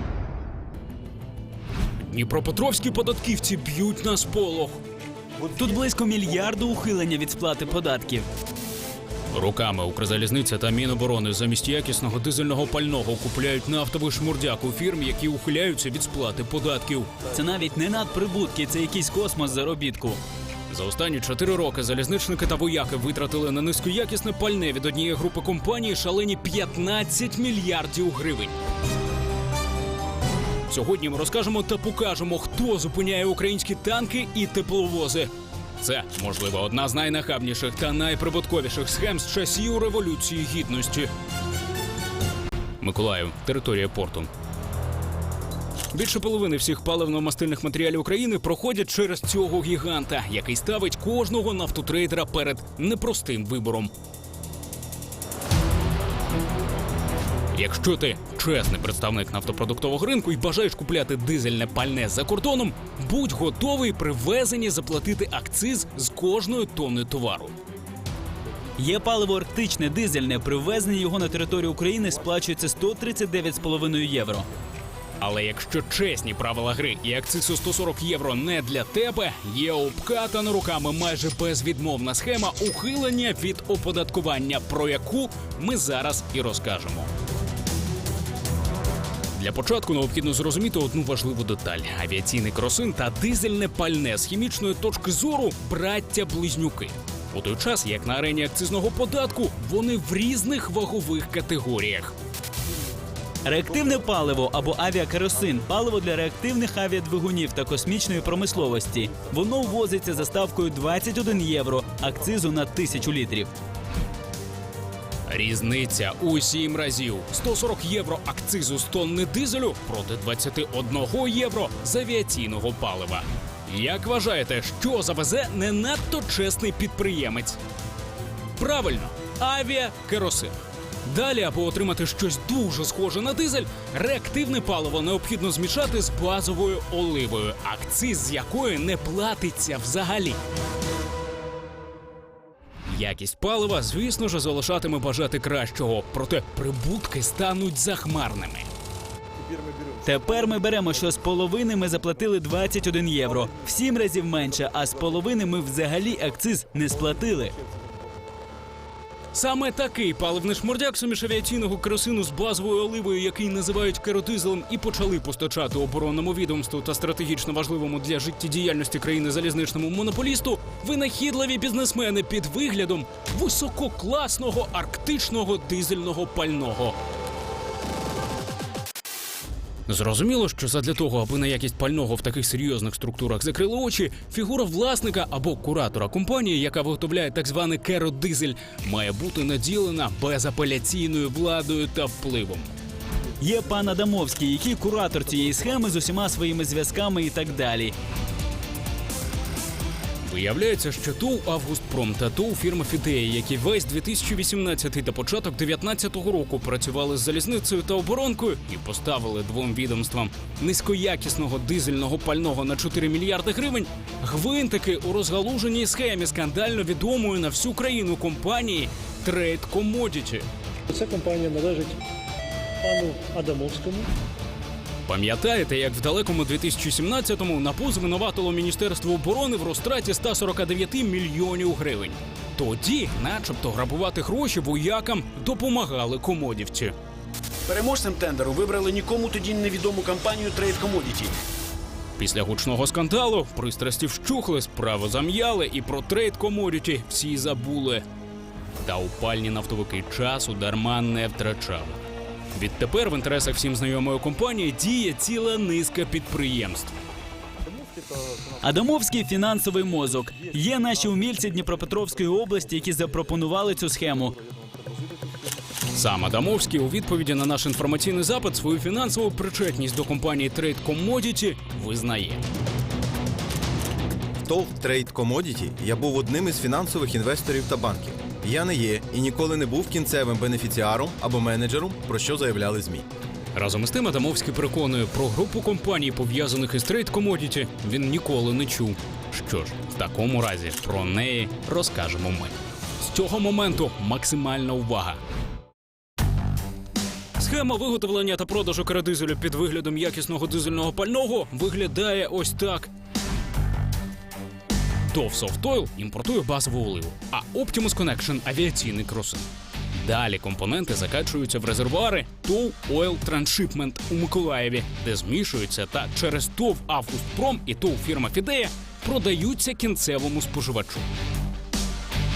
Дніпропетровські податківці б'ють на сполох. Тут близько мільярду ухилення від сплати податків. Руками Укрзалізниця та Міноборони замість якісного дизельного пального купляють нафтовий шмурдяк у фірм, які ухиляються від сплати податків. Це навіть не надприбутки, це якийсь космос заробітку. За останні чотири роки залізничники та вояки витратили на низькоякісне пальне від однієї групи компаній шалені 15 мільярдів гривень. Сьогодні ми розкажемо та покажемо, хто зупиняє українські танки і тепловози. Це, можливо, одна з найнахабніших та найприбутковіших схем з часів Революції Гідності. Миколаїв, територія порту. Більше половини всіх паливно-мастильних матеріалів України проходять через цього гіганта, який ставить кожного нафтотрейдера перед непростим вибором. Якщо ти чесний представник нафтопродуктового ринку і бажаєш купляти дизельне пальне за кордоном, будь готовий при ввезенні заплатити акциз з кожної тонни товару. Є паливо арктичне дизельне. При ввезенні його на територію України сплачується 139,5 євро. Але якщо чесні правила гри і акциз у 140 євро не для тебе, є обкатана руками майже безвідмовна схема ухилення від оподаткування, про яку ми зараз і розкажемо. Для початку необхідно зрозуміти одну важливу деталь: авіаційний кросин та дизельне пальне з хімічної точки зору браття близнюки. У той час, як на арені акцизного податку, вони в різних вагових категоріях. Реактивне паливо або авіакеросин паливо для реактивних авіадвигунів та космічної промисловості. Воно ввозиться за ставкою 21 євро, акцизу на тисячу літрів. Різниця у сім разів: 140 євро акцизу з тонни дизелю проти 21 євро з авіаційного палива. Як вважаєте, що завезе не надто чесний підприємець? Правильно, авіакеросин. Далі, аби отримати щось дуже схоже на дизель, реактивне паливо необхідно змішати з базовою оливою, акциз з якої не платиться взагалі. Якість палива, звісно ж, залишатиме бажати кращого, проте прибутки стануть захмарними. Тепер ми беремо, що з половини ми заплатили 21 євро, в сім разів менше, а з половини ми взагалі акциз не сплатили. Саме такий паливний шмурдяк суміш авіаційного керосину з базовою оливою, який називають керодизелем, і почали постачати оборонному відомству та стратегічно важливому для життєдіяльності країни залізничному монополісту винахідливі бізнесмени під виглядом висококласного арктичного дизельного пального. Зрозуміло, що задля того, аби на якість пального в таких серйозних структурах закрили очі, фігура власника або куратора компанії, яка виготовляє так званий керодизель, має бути наділена безапеляційною владою та впливом. Є пан Адамовський, який куратор цієї схеми з усіма своїми зв'язками і так далі. Виявляється, що ТОВ «Августпром» та ТОВ фірма Фідея, які весь 2018 та початок 2019 року працювали з залізницею та оборонкою і поставили двом відомствам низькоякісного дизельного пального на 4 мільярди гривень, гвинтики у розгалуженій схемі скандально відомої на всю країну компанії Trade Commodity. Ця компанія належить пану Адамовському. Пам'ятаєте, як в далекому 2017-му НАПУ звинуватило Міністерство оборони в розтраті 149 мільйонів гривень. Тоді, начебто, грабувати гроші воякам допомагали комодівці. Переможцем тендеру вибрали нікому тоді невідому компанію Trade Commodity. Після гучного скандалу пристрасті вщухли, справу зам'яли, і про трейд комодіті всі забули. Та упальні нафтовики часу дарма не втрачали. Відтепер в інтересах всім знайомої компанії діє ціла низка підприємств. Адамовський фінансовий мозок. Є наші умільці Дніпропетровської області, які запропонували цю схему. Сам Адамовський у відповіді на наш інформаційний запит свою фінансову причетність до компанії Trade Commodity визнає. ТОВ Trade Commodity я був одним із фінансових інвесторів та банків. Я не є і ніколи не був кінцевим бенефіціаром або менеджером, про що заявляли ЗМІ. Разом із тим Адамовський переконує про групу компаній, пов'язаних із трейд комодіті, він ніколи не чув. Що ж, в такому разі про неї розкажемо ми. З цього моменту максимальна увага. Схема виготовлення та продажу керодизелю під виглядом якісного дизельного пального виглядає ось так. ТОВ Софтойл імпортує базову оливу, а Optimus Connection – авіаційний кросин. Далі компоненти закачуються в резервуари TOW Oil Transshipment у Миколаєві, де змішуються та через ТОВ Августпром і ТОВ фірма Фідея продаються кінцевому споживачу.